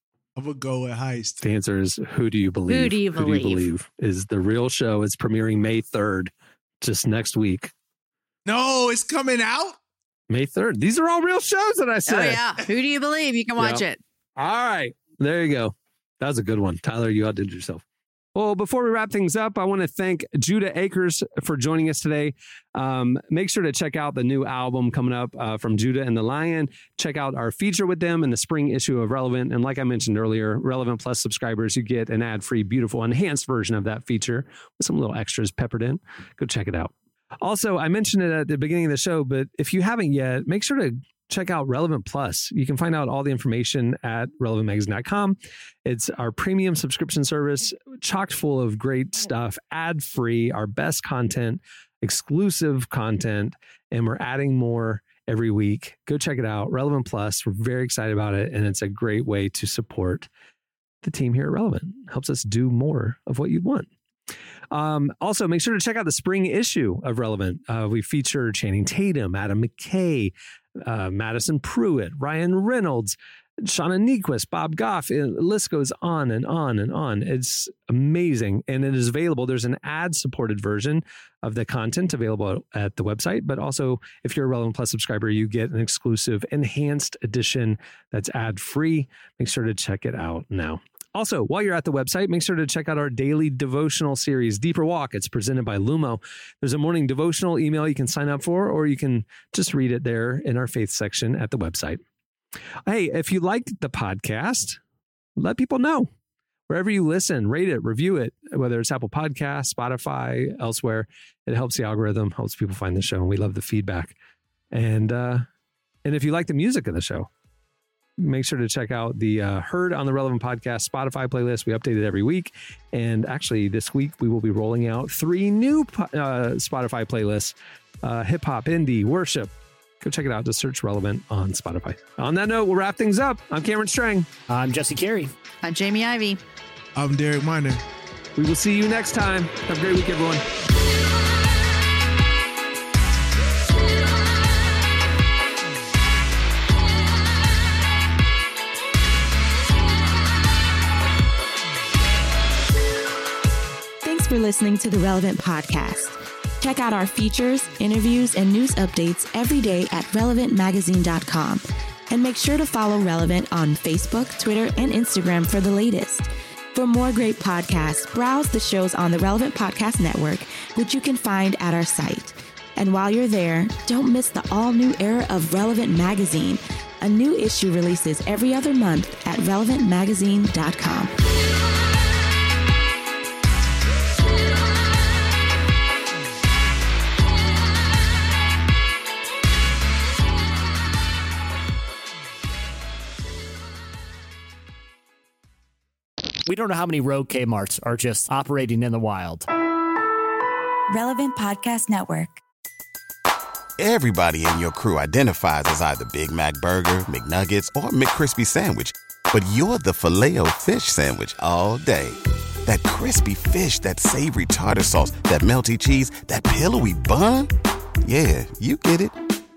I'm gonna go with heist. The answer is who do you believe? Who do you believe? is the real show. It's premiering May 3rd, just next week. No, it's coming out. May 3rd. These are all real shows that I said. Oh yeah. Who do you believe? You can watch Yep. it. All right. There you go. That was a good one. Tyler, you outdid yourself. Well, before we wrap things up, I want to thank Judah Akers for joining us today. Um, make sure to check out the new album coming up uh, from Judah and the Lion. Check out our feature with them in the spring issue of Relevant. And like I mentioned earlier, Relevant Plus subscribers, you get an ad free, beautiful, enhanced version of that feature with some little extras peppered in. Go check it out. Also, I mentioned it at the beginning of the show, but if you haven't yet, make sure to check out Relevant Plus. You can find out all the information at relevantmagazine.com. It's our premium subscription service, chock full of great stuff, ad free, our best content, exclusive content, and we're adding more every week. Go check it out. Relevant Plus. We're very excited about it, and it's a great way to support the team here at Relevant. Helps us do more of what you want. Um, also, make sure to check out the spring issue of Relevant. Uh, we feature Channing Tatum, Adam McKay, uh, Madison Prewett, Ryan Reynolds, Shauna Niequist, Bob Goff. The list goes on and on and on. It's amazing. And it is available. There's an ad supported version of the content available at the website. But also, if you're a Relevant Plus subscriber, you get an exclusive enhanced edition that's ad free. Make sure to check it out now. Also, while you're at the website, make sure to check out our daily devotional series, Deeper Walk. It's presented by Lumo. There's a morning devotional email you can sign up for, or you can just read it there in our faith section at the website. Hey, if you liked the podcast, let people know. Wherever you listen, rate it, review it, whether it's Apple Podcasts, Spotify, elsewhere. It helps the algorithm, helps people find the show, and we love the feedback. And uh, and if you like the music of the show, make sure to check out the uh, Heard on the Relevant Podcast Spotify playlist. We update it every week. And actually, this week we will be rolling out three new po- uh, Spotify playlists uh, hip hop, indie, worship. Go check it out. Just search Relevant on Spotify. On that note, we'll wrap things up. I'm Cameron Strang. I'm Jesse Carey. I'm Jamie Ivey. I'm Derek Minor. We will see you next time. Have a great week, everyone. For listening to the Relevant Podcast. Check out our features, interviews, and news updates every day at relevantmagazine.com. And make sure to follow Relevant on Facebook, Twitter, and Instagram for the latest. For more great podcasts, browse the shows on the Relevant Podcast Network, which you can find at our site. And while you're there, don't miss the all new era of Relevant Magazine. A new issue releases every other month at relevantmagazine.com. We don't know how many rogue Kmarts are just operating in the wild. Relevant Podcast Network. Everybody in your crew identifies as either Big Mac Burger, McNuggets, or McCrispy Sandwich. But you're the filet fish Sandwich all day. That crispy fish, that savory tartar sauce, that melty cheese, that pillowy bun. Yeah, you get it.